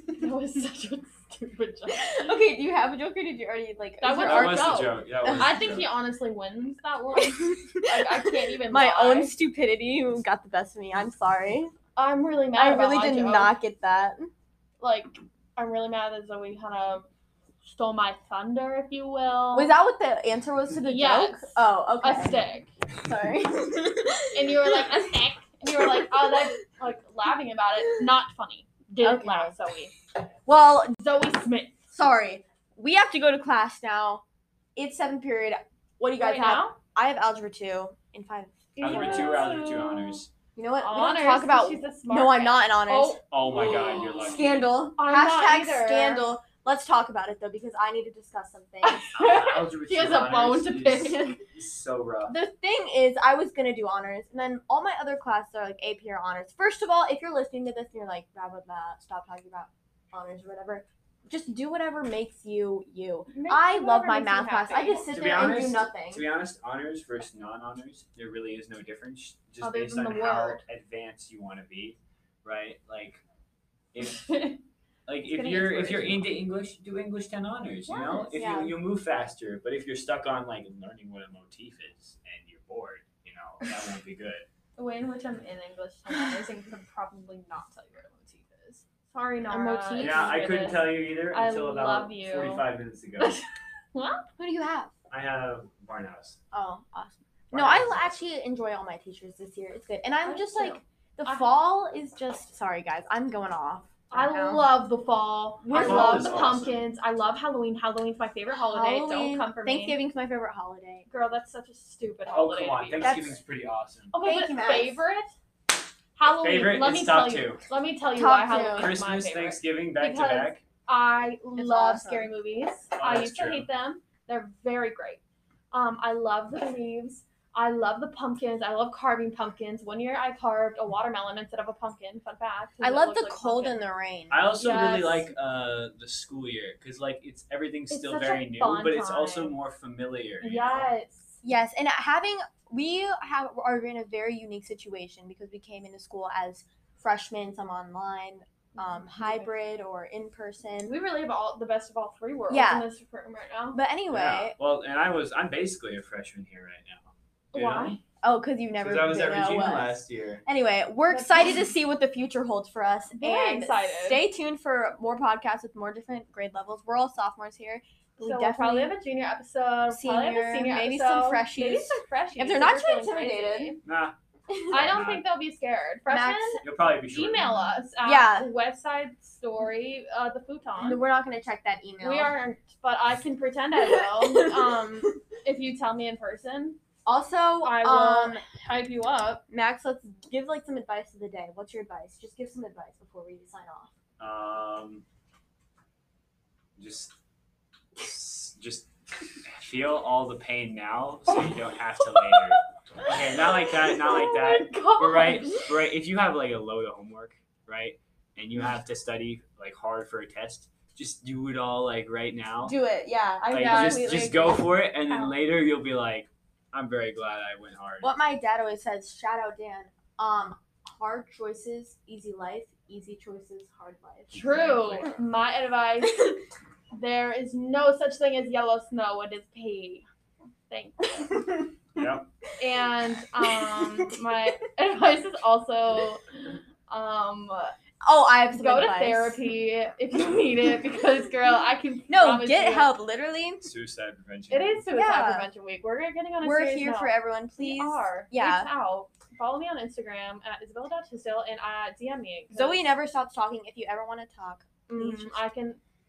was such a stupid joke. Okay, do you have a joke or did you already like? That is was there That our already- was the joke. joke. That was I the think he joke. honestly wins that one. Like, I can't even. my lie. own stupidity got the best of me. I'm sorry. I'm really mad. I about really my did joke. not get that. like. I'm really mad that Zoe kind of stole my thunder, if you will. Was that what the answer was to the Uh, Yes. joke? Oh, okay. a stick? Sorry. And you were like a stick, and you were like, oh, like, like laughing about it. Not funny. Didn't Okay. laugh, Zoe. well, Zoe Smith. sorry. We have to go to class now. It's seventh period. What do you guys Right have? now? I have algebra two in five. Algebra two or algebra two honors. You know what? Honors. we don't talk about. She's a smart No, I'm kid. not in honors. Oh, Oh my god, you're lucky. Scandal. I'm not Hashtag either. scandal. Let's talk about it though, because I need to discuss something. Uh, algebra She two has a bone honors to is pick. So rough. the thing is, I was gonna do honors, and then all my other classes are like AP or honors. First of all, if you're listening to this and you're like, blah blah blah, stop talking about honors or whatever, just do whatever makes you you. I love my math class. I just sit To be there and honest, do nothing. To be honest, honors versus non-honors, there really is no difference, just Other based than on the how word. advanced you want to be, right? Like, if just. like It's if getting you're if you're inspirational. into English, do English ten honors. You know, Yes. if Yeah. you you move faster, but if you're stuck on like learning what a motif is and you're bored, you know that won't be good. The way in which I'm in English I think could probably not tell you what a motif is. Sorry, Nara. motif? if yeah, you I hear couldn't this. tell you either I until about love you. forty-five minutes ago. Who do you have? I have Barnhouse. Oh, awesome. No, I l- actually enjoy all my teachers this year. It's good, and I'm I just do. like the I- fall is just. Sorry guys, I'm going off. right I now. love the fall. Our I fall love is the awesome. pumpkins. I love Halloween. Halloween's my favorite holiday. Don't Halloween, come for me. Thanksgiving's my favorite holiday. Girl, that's such a stupid Oh holiday. come on, to be. That's- Thanksgiving's pretty awesome. Okay, Thank but you, Max. favorite? Halloween. Favorite Let is me top tell you. two. Let me tell you Top why Halloween two. is my Christmas, favorite. Thanksgiving, back Because- to back. I love awesome. scary movies. I Oh, that's used to true. hate them. They're very great. Um, I love the leaves. I love the pumpkins. I love carving pumpkins. One year I carved a watermelon instead of a pumpkin. Fun fact. 'cause I it love looked the like a cold pumpkin. and the rain. I also really Yes. like uh, the school year because like it's everything's It's still such a very new, fun but it's also time. more familiar. You know? Yes. Yes, and having we have are in a very unique situation because we came into school as freshmen, some online, Mm-hmm. um, hybrid or in person. We really have all the best of all three worlds Yeah. in this room right now. But anyway, Yeah. Well, and I was I'm basically a freshman here right now. you know? Why? oh, because you never. Because I was at been- uh, Regina was. last year. Anyway, we're That's excited to awesome. see what the future holds for us. Very and excited. Stay tuned for more podcasts with more different grade levels. We're all sophomores here. but we so we'll definitely probably have a junior episode. probably have Senior, a senior maybe some episode, freshies. Maybe some freshies. If they're not we're too feeling intimidated. crazy. Nah, I Nah. don't think they'll be scared. Freshmen, Max, you'll probably be short. email us at Yeah. Westside Story, uh, the No, futon. we're not going to check that email. We aren't, but I can pretend I will. um, if you tell me in person, Also, I um, will hype you up. Max, let's give like some advice of the day. What's your advice? Just give some advice before we sign off. Um, just just feel all the pain now, so you don't have to later. Okay, not like that. Not Oh like that. But right, but right. If you have like a load of homework, right, and you have to study like hard for a test, just do it all like right now. Do it. Yeah. I like know, just completely just agree. go for it, and Ow. then later you'll be like, I'm very glad I went hard. What my dad always says, shout out Dan. Um, hard choices, easy life. Easy choices, hard life. True. Exactly. My advice there is no such thing as yellow snow. It is pee. Thank Yep. And um, my advice is also um, Oh, I have some go to advice. therapy if you need it because, girl, I can No, promise get you- help. Literally, Suicide prevention. It is suicide Yeah. prevention week. We're getting on a we're serious here note. for everyone. Please. We are. Yeah. Reach out. Follow me on Instagram at Isabella.Tisdale and uh, DM me. 'cause, Zoe never stops talking. If you ever want to talk, mm, please. I can.